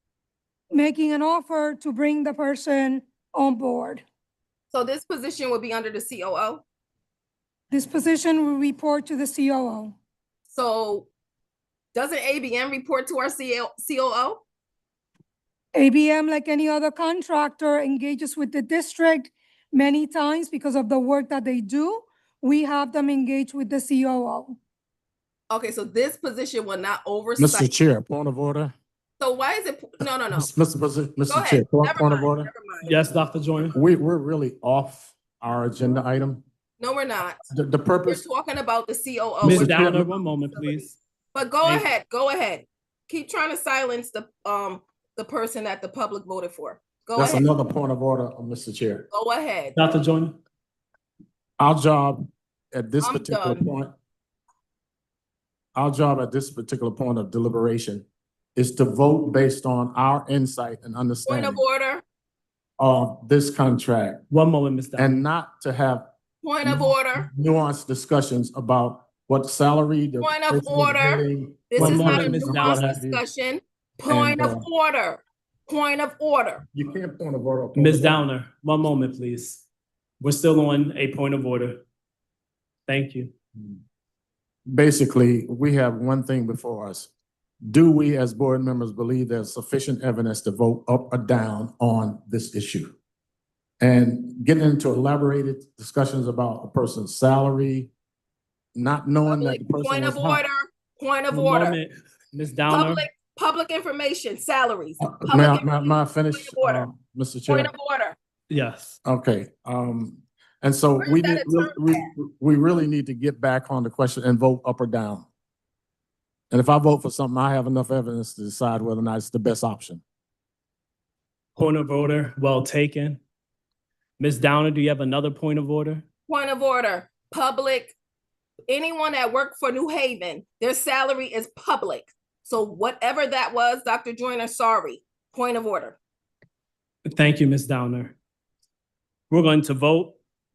making an offer to bring the person on board. So this position would be under the COO. This position will report to the COO. So doesn't ABM report to our CL COO? ABM, like any other contractor, engages with the district many times because of the work that they do. We have them engage with the COO. Okay, so this position will not Mr. oversight. Chair, point of order. So why is it, no, no, no. Mr. Mr. Go Mr. Chair, ahead. point Never point of mind, order. never mind. Yes, Dr. Joyner. We, we're really off our agenda item. No, we're not. The, the We're purpose, talking about the COO. Ms. We're- Downer, one moment, please. But go Thank you. ahead, go ahead. Keep trying to silence the, um, the person that the public voted for. Go that's ahead, another point of order, uh, Mr. Chair. go ahead. Dr. Joyner, Our job at this I'm particular done. point, our job at this particular point of deliberation is to vote based on our insight and Point understanding of order, of this contract one moment, Ms. Downer. and not to have point Mm-hmm. of order. nuanced discussions about what salary. the Point of person is order. getting, This what is not money a moment, Ms. is- what Dowd. have nuanced you. discussion. Point And, of uh, order, point of order. You can't point of order. upon Ms. the- Downer, one moment, please. We're still on a point of order. Thank you. Basically, we have one thing before us. Do we as board members believe there's sufficient evidence to vote up or down on this issue? And getting into elaborated discussions about a person's salary, not knowing that the Public, person Point was of hired. order, point of One order. moment, Ms. Downer, Public, public information, salaries, Uh, May I, may I- may I Point finish, of order. uh, Mr. Chair? point of order. yes. Okay, um, and so Where is we that need, we- attorney we, we really need to get back on the question and vote up or down. And if I vote for something, I have enough evidence to decide whether or not it's the best option. Point of order, well taken. Ms. Downer, do you have another point of order? Point of order, public, anyone that worked for New Haven, their salary is public. So whatever that was, Dr. Joyner, sorry, point of order. Thank you, Ms. Downer. We're going to vote.